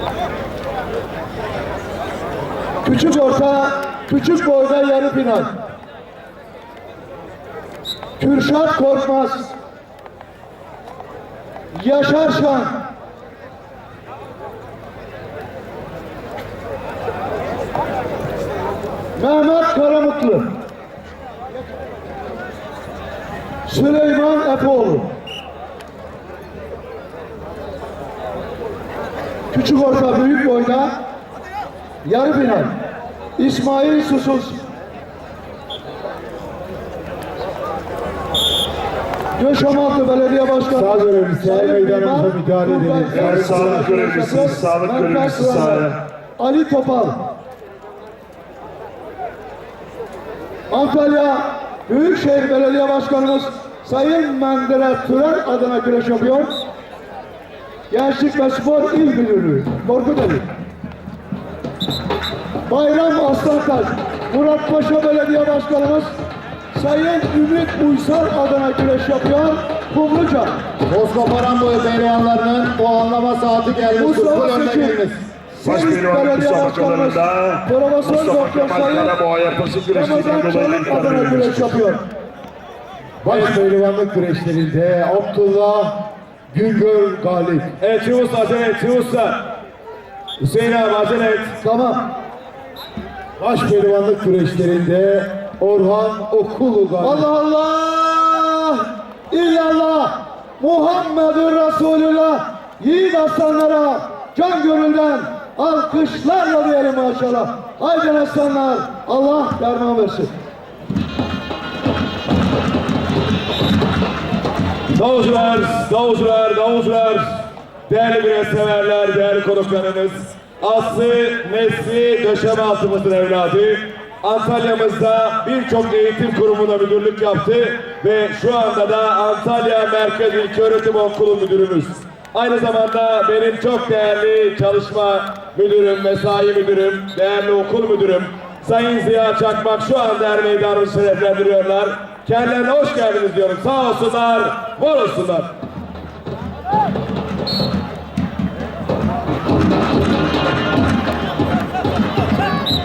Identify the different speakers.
Speaker 1: Küçük orta, küçük boyda yarı final. Kürşat Korkmaz. Yaşar Şan. Mehmet Karamutlu. Süleyman Epoğlu. Küçük orta büyük boyda yarı final. İsmail Susuz. Göşamaltı Belediye Başkanı.
Speaker 2: Sağ görevlisi,
Speaker 1: Sayın
Speaker 2: meydanımıza müdahale Evet,
Speaker 1: Sarı,
Speaker 3: sağlık görevlisi, sağlık görevlisi sahaya.
Speaker 1: Ali Topal. Antalya Büyükşehir Belediye Başkanımız Sayın Menderes Türer adına güreş yapıyor. Gençlik ve Spor İl Müdürlüğü. Korkut Ali. Bayram Aslantaş, Murat Paşa Belediye Başkanımız Sayın Ümit Uysal adına güreş yapıyor. Kumluca.
Speaker 2: Moskova boyu pehlivanlarının puanlama saati gelmiş.
Speaker 1: Mustafa Seçim.
Speaker 2: giriniz.
Speaker 3: Başpehlivanlık müsabakalarında
Speaker 1: Profesör
Speaker 3: Mustafa Kemal
Speaker 1: Sayın
Speaker 3: Karaboğa yapası güreşinden dolayı
Speaker 1: adına güreş yapıyor.
Speaker 2: Baş pehlivanlık güreşlerinde Abdullah Güngör galip.
Speaker 4: Evet Yunus acele et Yunus'la. Hüseyin abi acele et.
Speaker 1: Tamam.
Speaker 2: Baş pehlivanlık güreşlerinde Orhan Okulu galip.
Speaker 1: Allah Allah! İllallah! Muhammedur Resulullah! Yiğit aslanlara can gönülden alkışlarla diyelim maşallah. Haydi aslanlar Allah derman versin.
Speaker 4: Davulcular, davulcular, davulcular. Değerli güreş severler, değerli konuklarımız. Aslı, Nesli, döşeme altımızın evladı. Antalya'mızda birçok eğitim kurumuna müdürlük yaptı ve şu anda da Antalya Merkez İlköğretim Okulu müdürümüz. Aynı zamanda benim çok değerli çalışma müdürüm, mesai müdürüm, değerli okul müdürüm Sayın Ziya Çakmak şu anda er meydanımızı şereflendiriyorlar. Kendilerine hoş geldiniz diyorum. Sağ olsunlar, var olsunlar.